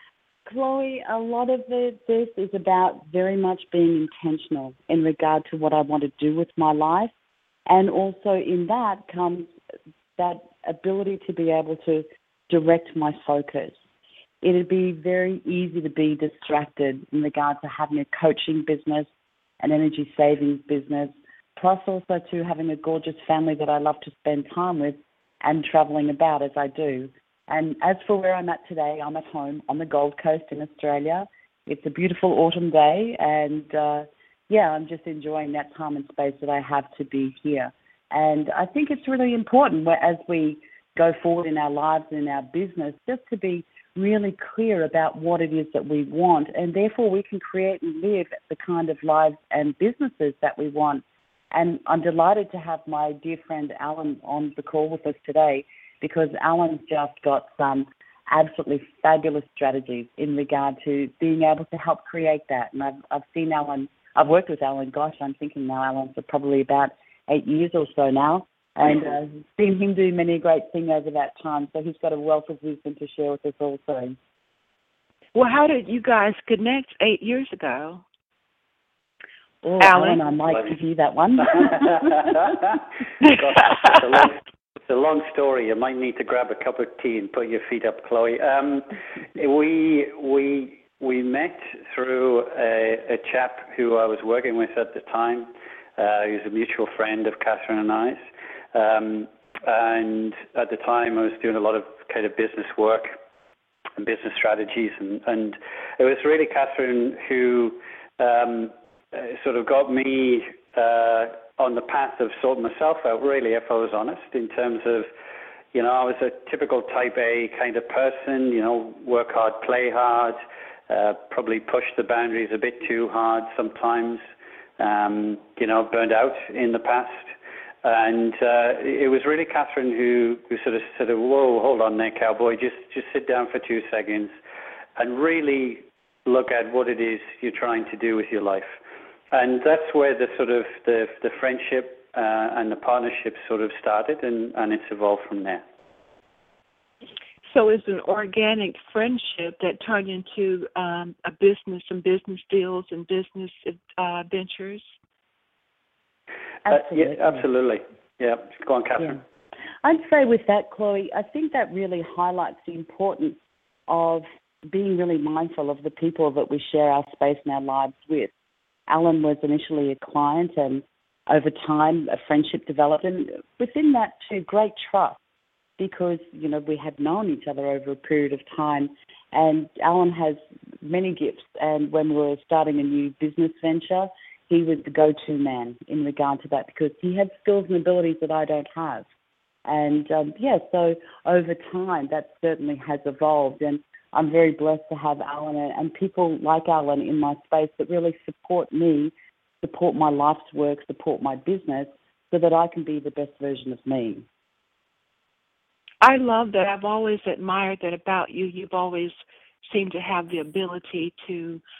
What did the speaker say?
Chloe, a lot of it, this is about very much being intentional in regard to what I want to do with my life. And also in that comes that ability to be able to direct my focus. It'd be very easy to be distracted in regard to having a coaching business, an energy savings business, plus also to having a gorgeous family that I love to spend time with and traveling about as I do. And as for where I'm at today, I'm at home on the Gold Coast in Australia. It's a beautiful autumn day, and uh, yeah, I'm just enjoying that time and space that I have to be here. And I think it's really important as we go forward in our lives and in our business just to be really clear about what it is that we want. And therefore, we can create and live the kind of lives and businesses that we want. And I'm delighted to have my dear friend Alan on the call with us today because Alan's just got some absolutely fabulous strategies in regard to being able to help create that. And I've, I've seen Alan, I've worked with Alan, gosh, I'm thinking now Alan for probably about eight years or so now, and uh, seen him do many great things over that time. So he's got a wealth of wisdom to share with us also. Well, how did you guys connect eight years ago? Oh, Alan, Alan I might give you that one. it's, a long, it's a long story. You might need to grab a cup of tea and put your feet up, Chloe. Um, we we we met through a, a chap who I was working with at the time. Uh, he was a mutual friend of Catherine and I's. Um, and at the time, I was doing a lot of kind of business work and business strategies, and, and it was really Catherine who um, uh, sort of got me uh, on the path of sorting myself out. Really, if I was honest, in terms of you know, I was a typical type A kind of person, you know, work hard, play hard, uh, probably push the boundaries a bit too hard sometimes, um, you know, burned out in the past. And uh, it was really Catherine who, who sort of said, "Whoa, hold on there, cowboy. Just just sit down for two seconds, and really look at what it is you're trying to do with your life." And that's where the sort of the the friendship uh, and the partnership sort of started, and and it's evolved from there. So it's an organic friendship that turned into um, a business, some business deals and business uh, ventures. Absolutely. Uh, yeah, absolutely. Yeah, go on, Catherine. Yeah. I'd say with that, Chloe, I think that really highlights the importance of being really mindful of the people that we share our space and our lives with. Alan was initially a client, and over time, a friendship developed, and within that, too, great trust because you know we had known each other over a period of time. And Alan has many gifts, and when we were starting a new business venture, he was the go-to man in regard to that because he had skills and abilities that I don't have. And um, yeah, so over time, that certainly has evolved, and I'm very blessed to have Alan and people like Alan in my space that really support me, support my life's work, support my business, so that I can be the best version of me. I love that. I've always admired that about you. You've always seemed to have the ability to